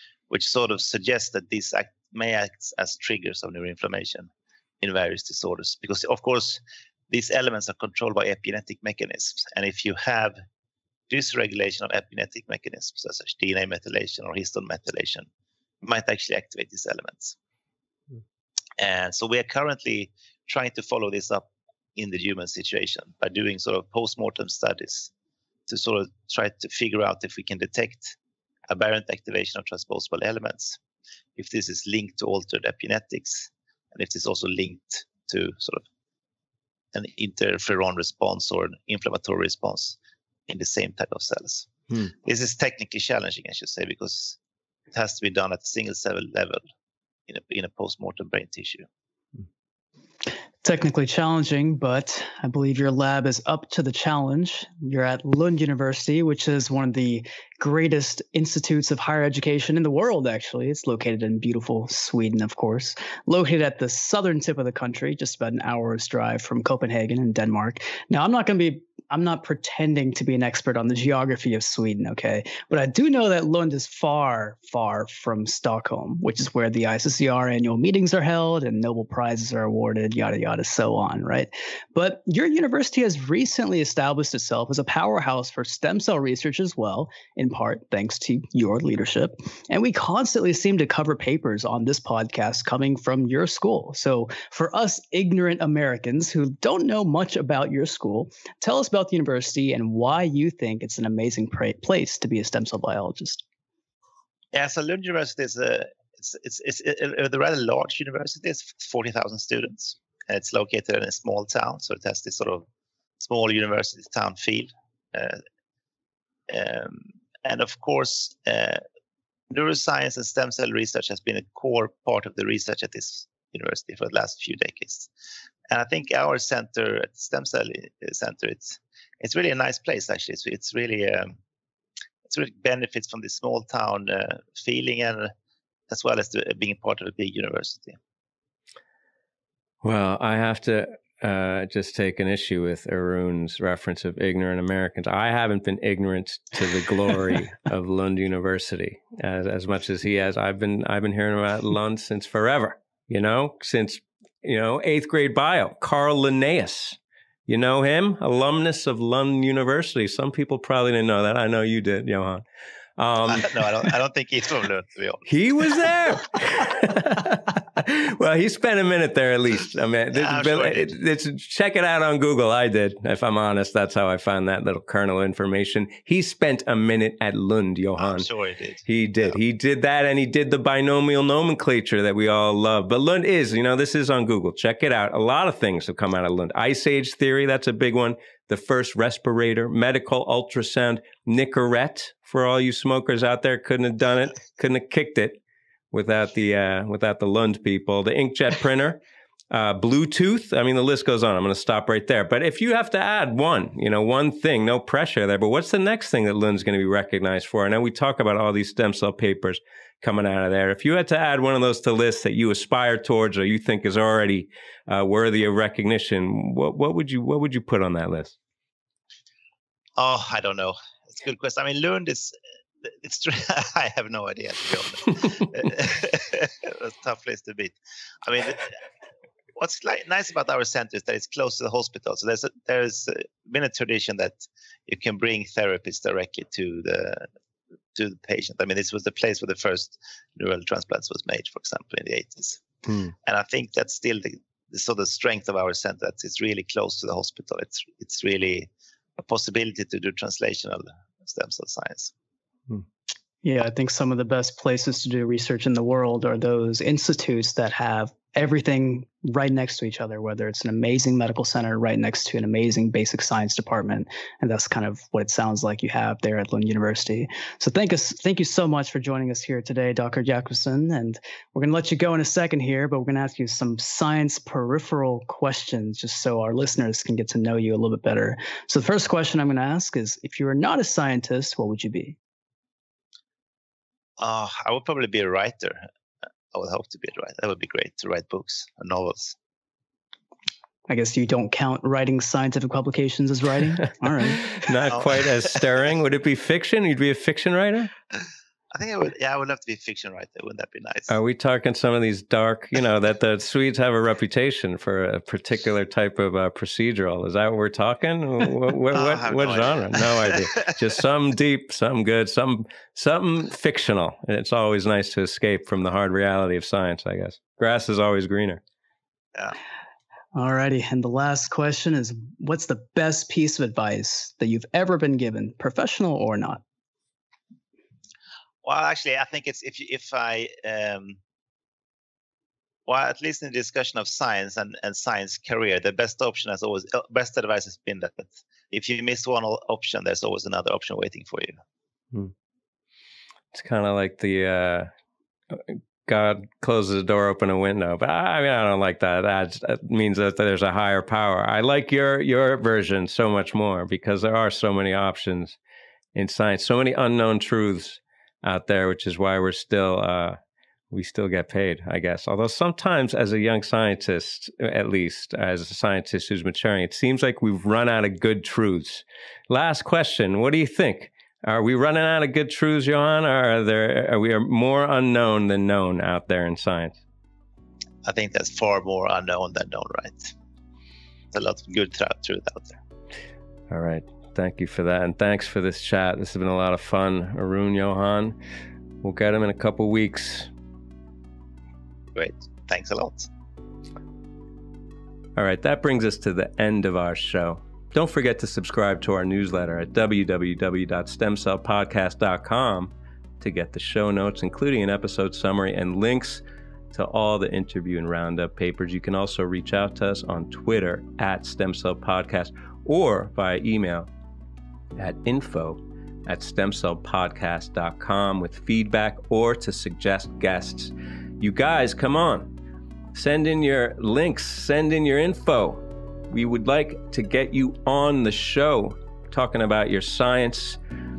which sort of suggests that these act, may act as triggers of neuroinflammation in various disorders. Because of course, these elements are controlled by epigenetic mechanisms, and if you have dysregulation of epigenetic mechanisms such as DNA methylation or histone methylation, might actually activate these elements. Mm. And so we are currently trying to follow this up in the human situation by doing sort of post-mortem studies to sort of try to figure out if we can detect aberrant activation of transposable elements, if this is linked to altered epigenetics, and if this is also linked to sort of an interferon response or an inflammatory response in the same type of cells. Hmm. This is technically challenging, I should say, because it has to be done at a single cell level in a, in a post-mortem brain tissue technically challenging, but I believe your lab is up to the challenge. You're at Lund University, which is one of the greatest institutes of higher education in the world, actually. It's located in beautiful Sweden, of course, located at the southern tip of the country, just about an hour's drive from Copenhagen in Denmark. Now, I'm not going to be I'm not pretending to be an expert on the geography of Sweden, okay? But I do know that Lund is far, far from Stockholm, which is where the ICCR annual meetings are held and Nobel Prizes are awarded, yada, yada, so on, right? But your university has recently established itself as a powerhouse for stem cell research as well, in part thanks to your leadership. And we constantly seem to cover papers on this podcast coming from your school. So for us ignorant Americans who don't know much about your school, tell us about university and why you think it's an amazing pra- place to be a stem cell biologist. Yeah, so Lund University is a it's it's, it's a, a rather large university. It's forty thousand students. And it's located in a small town, so it has this sort of small university town feel. Uh, um, and of course, uh, neuroscience and stem cell research has been a core part of the research at this university for the last few decades. And I think our center at Stem Cell uh, Center, it's it's really a nice place actually. It's, it's really um, it's really benefits from the small town uh, feeling and as well as the, being part of a big university. Well, I have to uh, just take an issue with Arun's reference of ignorant Americans. I haven't been ignorant to the glory of Lund University as as much as he has. I've been I've been hearing about Lund since forever. You know, since you know eighth grade bio. Carl Linnaeus. You know him, alumnus of Lund University. Some people probably didn't know that. I know you did, Johan. Um, no, I don't. I don't think he's from Lund. To be honest, he was there. well, he spent a minute there at least. I mean, yeah, sure it, it's, check it out on Google. I did. If I'm honest, that's how I found that little kernel of information. He spent a minute at Lund, Johan. I'm sure he did. He did. Yeah. He did that, and he did the binomial nomenclature that we all love. But Lund is, you know, this is on Google. Check it out. A lot of things have come out of Lund. Ice Age theory, that's a big one the first respirator, medical ultrasound, Nicorette for all you smokers out there. Couldn't have done it, couldn't have kicked it without the uh, without the Lund people. The inkjet printer, uh, Bluetooth. I mean, the list goes on. I'm going to stop right there. But if you have to add one, you know, one thing, no pressure there. But what's the next thing that Lund's going to be recognized for? I know we talk about all these stem cell papers coming out of there. If you had to add one of those to lists that you aspire towards or you think is already uh, worthy of recognition, what, what would you what would you put on that list? Oh, I don't know. It's a good question. I mean, Lund is it's I have no idea to be honest. it's a tough place to beat. I mean, what's like, nice about our center is that it's close to the hospital. So there's a, there's been a tradition that you can bring therapists directly to the to the patient. I mean, this was the place where the first neural transplants was made, for example, in the 80s. Hmm. And I think that's still the, the sort of strength of our center. That it's really close to the hospital. It's it's really a possibility to do translational stem cell science. Hmm. Yeah, I think some of the best places to do research in the world are those institutes that have everything right next to each other, whether it's an amazing medical center right next to an amazing basic science department. And that's kind of what it sounds like you have there at Lund University. So thank us, thank you so much for joining us here today, Dr. Jakobsen. And we're going to let you go in a second here, but we're going to ask you some science peripheral questions just so our listeners can get to know you a little bit better. So the first question I'm going to ask is if you were not a scientist, what would you be? Uh, I would probably be a writer. I would hope to be a writer. That would be great to write books and novels. I guess you don't count writing scientific publications as writing. All right. Not no. quite as stirring. Would it be fiction? You'd be a fiction writer? I think I would. Yeah, I would love to be a fiction writer. Wouldn't that be nice? Are we talking some of these dark? You know that the Swedes have a reputation for a particular type of uh, procedural. Is that what we're talking? What, what, oh, what, what no genre? Idea. No idea. Just some deep, some good, some something fictional. It's always nice to escape from the hard reality of science. I guess grass is always greener. Yeah. Alrighty, and the last question is: What's the best piece of advice that you've ever been given, professional or not? Well, actually, I think it's if if I um, well, at least in the discussion of science and, and science career, the best option has always uh, best advice has been that if you miss one option, there's always another option waiting for you. Hmm. It's kind of like the uh, uh, God closes a door, open a window. But I mean, I don't like that. That, that means that there's a higher power. I like your your version so much more because there are so many options in science, so many unknown truths out there, which is why we're still uh, we still get paid, I guess. Although sometimes, as a young scientist, at least as a scientist who's maturing, it seems like we've run out of good truths. Last question: What do you think? Are we running out of good truths, Johan? Or are there are we are more unknown than known out there in science? I think that's far more unknown than known, right? There's a lot of good truth out there. All right. Thank you for that. And thanks for this chat. This has been a lot of fun. Arun Johan, we'll get him in a couple weeks. Great. Thanks a lot. All right, that brings us to the end of our show. Don't forget to subscribe to our newsletter at www.stemcellpodcast.com to get the show notes, including an episode summary and links to all the interview and roundup papers. You can also reach out to us on Twitter at Stem Cell Podcast or via email at info at stemcellpodcast.com with feedback or to suggest guests. You guys, come on. Send in your links, send in your info. We would like to get you on the show talking about your science.